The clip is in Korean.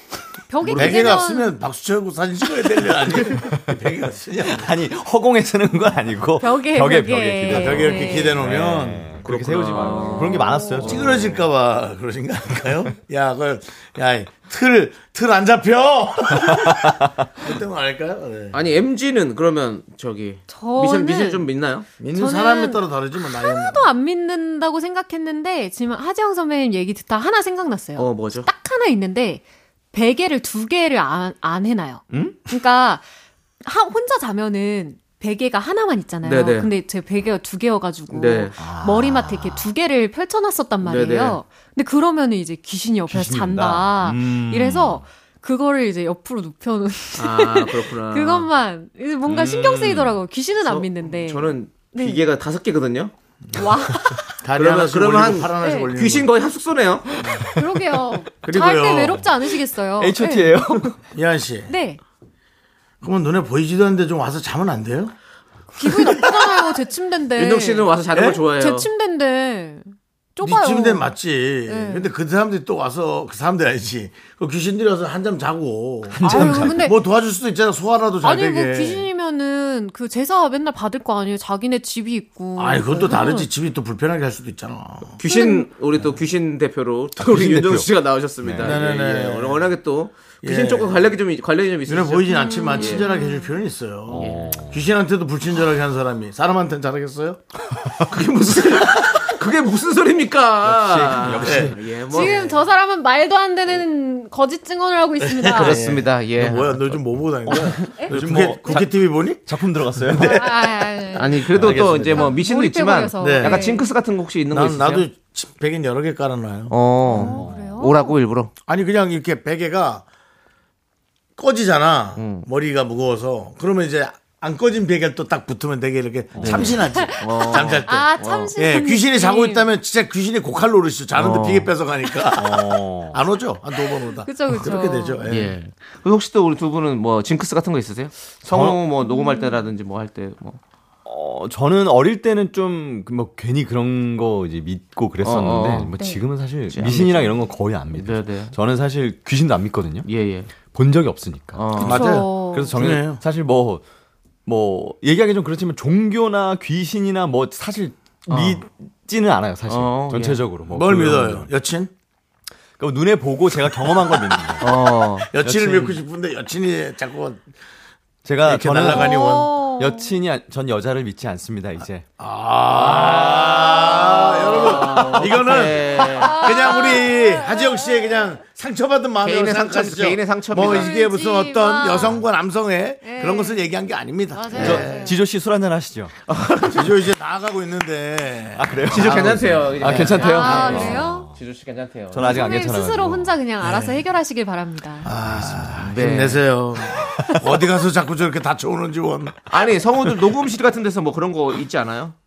벽에 베개가 그대로- 쓰면 박수 쳐고 사진 찍어야 될일 아니에요? 베개가 쓰냐? 아니, 허공에 쓰는 건 아니고. 벽에 벽에, 벽에. 기대. 벽에 이렇게 기대놓으면 네. 그렇게 세우지 말고 그런 게 많았어요. 저는. 찌그러질까봐 그러신가 할까요? 야, 그걸, 야, 틀, 틀 안 잡혀! 그때 문 알까요? 네. 아니 MG는 그러면 저기 저는- 미션 미션 좀 믿나요? 믿는 저는 사람에 따라 다르지, 뭐, 나이는. 하나도 안 믿는다고 생각했는데 지금 하재영 선배님 얘기 듣다 하나 생각났어요. 어 뭐죠? 딱 하나 있는데 베개를 두 개를 안, 안 해놔요. 그러니까 하- 혼자 자면은 베개가 하나만 있잖아요. 네네. 근데 제 베개가 두 개여가지고 네. 머리맡에 이렇게 두 개를 펼쳐놨었단 말이에요. 네네. 근데 그러면은 이제 귀신이 옆에서 귀신이 잔다. 온다. 음. 이래서 그거를 이제 옆으로 눕혀놓는 아 그렇구나. 그것만 이제 음. 뭔가 신경 쓰이더라고요. 귀신은 저- 안 믿는데. 저는 네. 기계가 다섯 개거든요. 와 다리 그러면- 하나씩 그러면 올리고, 한- 팔 하나씩 네. 올리고. 귀신 거의 합숙소네요. 그러게요. 잘 그리고요. 때 외롭지 않으시겠어요. H.O.T.예요. 이한 씨. 네. 네. 그러면 눈에 보이지도 않는데 좀 와서 자면 안 돼요? 기분이 나쁘잖아요. 제 침대인데. 윤정 씨는 와서 자는 예? 걸 좋아해요. 제 침대인데 좁아요. 네 침대 맞지. 네. 근데 그 사람들이 또 와서 그 사람들 아니지. 그 귀신들이 와서 한잠 자고. 아유, 근데 뭐 도와줄 수도 있잖아. 소화라도 잘 아니 되게. 뭐 귀신이면은 그 제사 맨날 받을 거 아니에요. 자기네 집이 있고. 아니 그것도 다르지. 집이 또 불편하게 할 수도 있잖아. 네. 귀신 우리 또 귀신 대표로 또 우리 귀신 윤정 대표. 씨가 나오셨습니다. 아, 네네네. 예, 예. 워낙에 또 귀신 예. 쪽과 관련이 좀 관련이 좀 있으시죠. 눈에 보이진 않지만 친절하게 해줄 필요는 있어요. 예. 귀신한테도 불친절하게 한 사람이 사람한테는 잘하겠어요? 그게 무슨 그게 무슨 소리입니까? 역시 역시. 예, 뭐 지금 저 사람은 말도 안 되는 거짓 증언을 하고 있습니다. 그렇습니다. 예. 뭐야, 너 요즘 뭐 보고 다니는 거야? 너 요즘 뭐 국회- 국회, 국회 TV 보니? 작품 들어갔어요. 아, 아, 아, 아. 아니 그래도 또 알겠습니다. 이제 뭐 미신도 있지만 몰입해버려서. 네. 약간 네. 징크스 같은 거 혹시 있는 거 난 있으세요? 나도 침- 베개는 여러 개 깔아놔요. 어. 그래요? 뭐, 오라고 일부러. 아니 그냥 이렇게 베개가 꺼지잖아. 머리가 무거워서 그러면 이제 안 꺼진 베개 또 딱 붙으면 되게 이렇게 참신하지. 잠잘 때. 아 참신. 예, 귀신이 선생님. 자고 있다면 진짜 귀신이 고칼 노릇이죠. 자는데 비계 어. 뺏어가니까. 안 오죠? 한 두 번 오다. 그쵸, 그쵸. 렇게 되죠. 예. 예. 그리고 혹시 또 우리 두 분은 뭐 징크스 같은 거 있으세요? 어? 성우 뭐 녹음할 때라든지 뭐 할 때 뭐. 음. 어, 저는 어릴 때는 좀 뭐 괜히 그런 거 이제 믿고 그랬었는데 어, 어. 뭐 네. 지금은 사실 미신이랑 이런 건 거의 안 믿어요. 믿어야 돼요. 저는 사실 귀신도 안 믿거든요. 예, 예. 본 적이 없으니까. 어. 맞아요. 그래서 저는 중요해요. 사실 뭐, 뭐, 얘기하기 좀 그렇지만 종교나 귀신이나 뭐 사실 믿지는 않아요, 사실. 어, 예. 전체적으로. 뭐 뭘 그런 믿어요? 거는. 여친? 그럼 눈에 보고 제가 경험한 걸 믿는 거예요. 어. 여친을 여친. 믿고 싶은데 여친이 자꾸 제가 이렇게 저는 날아가니 원. 어. 여친이, 아- 전 여자를 믿지 않습니다, 이제. 아, 여러분. 이거는 아, 예. 그냥 우리 하지영 씨의 그냥 상처받은 마음으로 개인의 상처, 생각하시죠. 개인의 상처입니다. 뭐 이게 무슨 울지 어떤 마. 여성과 남성의 예. 그런 것을 얘기한 게 아닙니다. 아. 맞아요. 예. 네. 지조 씨 술 한잔 하시죠. 지조 이제 나아가고 있는데 아, 그래요? 지조 괜찮대요. 예. 아, 괜찮대요? 아 네. 그래요? 지조 씨 괜찮대요. 저는 아직 안 네. 아, 선생님 괜찮아요. 스스로 혼자 그냥 알아서 해결하시길 바랍니다. 아, 네. 힘내세요. 어디 가서 자꾸 저렇게 다쳐오는지 원. 아니, 성우들 녹음실 같은 데서 뭐 그런 거 있지 않아요?